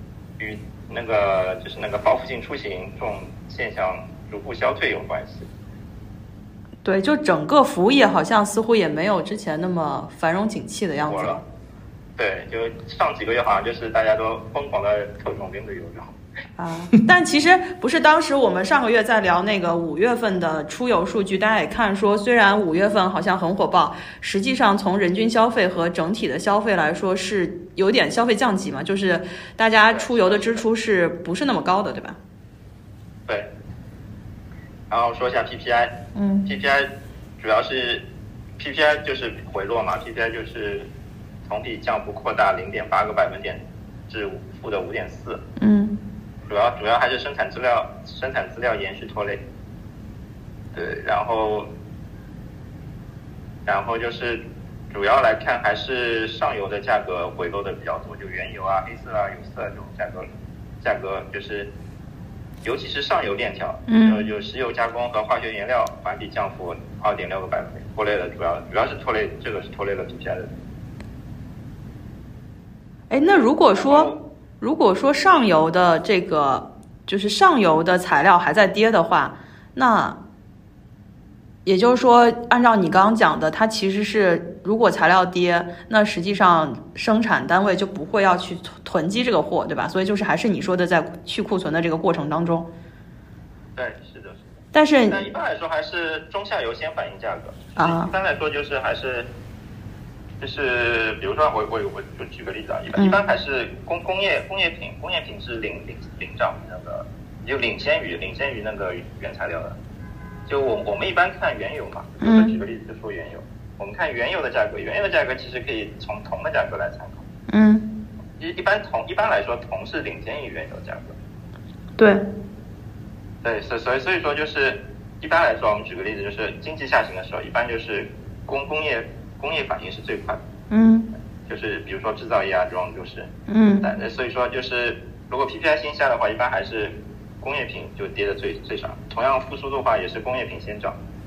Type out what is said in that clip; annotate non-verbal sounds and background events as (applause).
与那个就是那个报复性出行这种现象逐步消退有关系。对，就整个服务业好像似乎也没有之前那么繁荣景气的样子火了了。，对，就上几个月好像就是大家都疯狂的特种兵的游泳。啊， (laughs) 但其实不是，当时我们上个月在聊那个五月份的出游数据，大家也看说，虽然五月份好像很火爆，实际上从人均消费和整体的消费来说是有点消费降级嘛，就是大家出游的支出是不是那么高的，对吧？对，然后说一下 PPI，嗯 PPI 主要是 PPI 就是回落嘛，PPI 就是同比降幅扩大零点八个百分点至负的五点四，嗯主要主要还是生产资料生产资料延续拖累。对，然后然后就是主要来看还是上游的价格回落的比较多，就原油啊、黑色啊、有色啊这种价格价格就是。尤其是上游链条，嗯有有石油加工和化学原料环比降幅二点六个百分点，拖累了主要主要是拖累这个是拖累了 PPI 的。哎，那如果说如果说上游的这个就是上游的材料还在跌的话，那也就是说，按照你刚刚讲的，它其实是如果材料跌，那实际上生产单位就不会要去囤囤积这个货，对吧？所以就是还是你说的在去库存的这个过程当中，对，是的。但是但一般来说还是中下游先反映价格。啊一般来说就是还是，就是比如说我我我就举个例子啊，一般、嗯一般还是工工业工业品工业品是领领领涨那个，就领先于领先于那个原材料的。就我我们一般看原油嘛，比如说嗯举个例子就说原油，我们看原油的价格，原油的价格其实可以从铜的价格来参考。嗯，一一般铜一般来说铜是领先于原油价格。对，对，所所以所以说就是一般来说，我们举个例子，就是经济下行的时候，一般就是工工业工业反应是最快的，嗯就是比如说制造业啊这种就是，嗯但所以说就是如果 PPI 先下的话，一般还是工业品就跌的最最少，同样复苏的话也是工业品先涨。